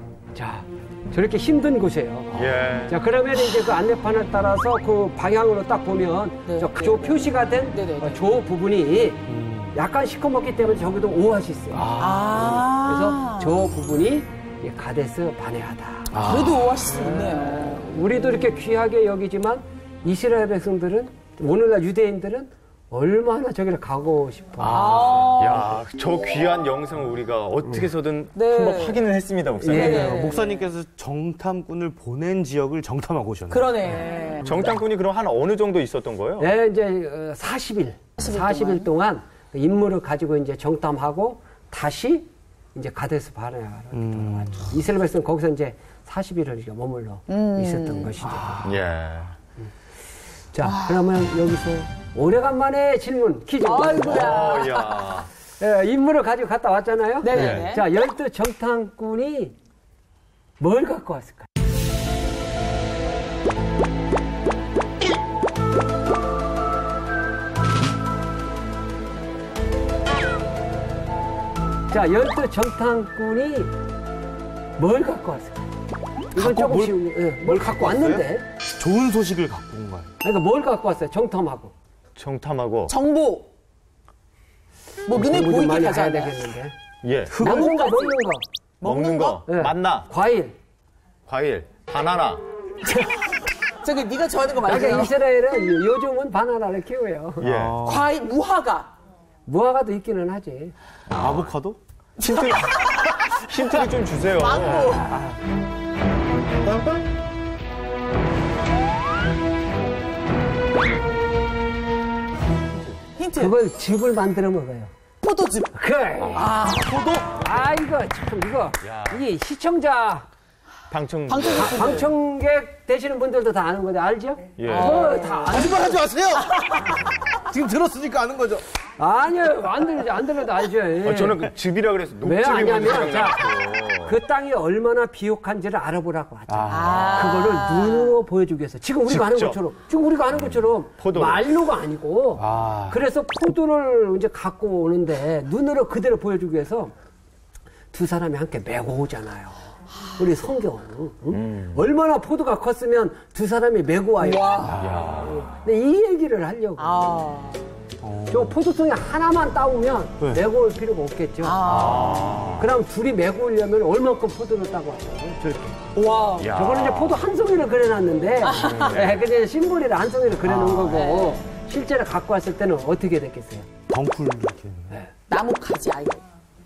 자 저렇게 힘든 곳이에요. 예. 자 그러면 이제 그 안내판을 따라서 그 방향으로 딱 보면 네. 저, 조 표시가 된 네네. 어, 조 부분이 약간 시커멓기 때문에 저기도 오아시스예요. 아. 그래서 저 부분이 이 가데스 바네하다. 그래도 오아시스 있네요. 우리도 이렇게 귀하게 여기지만 이스라엘 백성들은 오늘날 유대인들은 얼마나 저기를 가고 싶어. 아. 야, 저 귀한 영상을 우리가 어떻게 해서든 네. 한번 확인을 했습니다, 목사님. 예. 네. 목사님께서 정탐꾼을 보낸 지역을 정탐하고 오셨네요. 그러네. 정탐꾼이 그럼 한 어느 정도 있었던 거예요? 네, 이제 어, 40일, 40일, 동안 그 임무를 가지고 이제 정탐하고 다시 이제 가데스 바네아로 돌아왔죠. 이스라엘 백성 거기서 이제 40일을 이제 머물러 있었던 것이죠. 예. 자, 그러면 여기서 오래간만에 질문 퀴즈. 아이고야. 예, 인물을 가지고 갔다 왔잖아요. 네네. 자, 열두 정탐꾼이 뭘 갖고 왔을까요? 자, 열두 정탐꾼이 뭘 갖고 왔을까요? 이건 조금 뭘, 쉬운, 예, 뭘 갖고 왔는데? 좋은 소식을 갖고 온 거예요. 그러니까 뭘 갖고 왔어요? 정탐하고. 정탐하고 정보. 뭐 눈에 좀 보이게 많이 해야 가잖아. 되겠는데. 예 먹는 거. 먹는 거. 먹는 거 예. 만나 과일. 과일 바나나 저기 네가 좋아하는 거 그러니까 말이야. 이스라엘은 요즘은 바나나를 키워요. 예 과일 무화과. 무화과도 있기는 하지. 아보카도? 힌트 힌트를 좀 주세요. 망고. 힌트. 그걸 즙을 만들어 먹어요. 포도즙. 그래. 아, 포도. 아, 이거 참, 이거. 야. 이게 시청자, 방청 방청객. 방청객 되시는 분들도 다 아는 거죠. 알죠? 예. 어, 다 알- 거짓말 하지 마세요. 지금 들었으니까 아는 거죠. 아니요, 안 들어도, 안 들어도 알죠. 예. 어, 저는 그 즙이라 그래서 왜 먼저 아냐면, 자. 그 땅이 얼마나 비옥한지를 알아보라고 하죠. 아. 그거를 눈으로 보여주기 위해서. 지금 우리가 하는 직접. 것처럼. 지금 우리가 하는 것처럼. 포도를. 말로가 아니고. 아. 그래서 포도를 이제 갖고 오는데 눈으로 그대로 보여주기 위해서 두 사람이 함께 메고 오잖아요. 우리 성경은. 응? 얼마나 포도가 컸으면 두 사람이 메고 와요. 근데 이 얘기를 하려고. 아. 저 포도송이 하나만 따오면 네. 메고 올 필요가 없겠죠. 아. 그럼 둘이 메고 오려면 얼마큼 포도를 따고 왔어요? 저렇게. 와. 야. 저거는 이제 포도 한 송이를 그려놨는데, 네, 그냥 심볼이라 한 송이를 그려놓은 거고, 실제로 갖고 왔을 때는 어떻게 됐겠어요? 덩쿨 이렇게. 나무 가지 아예.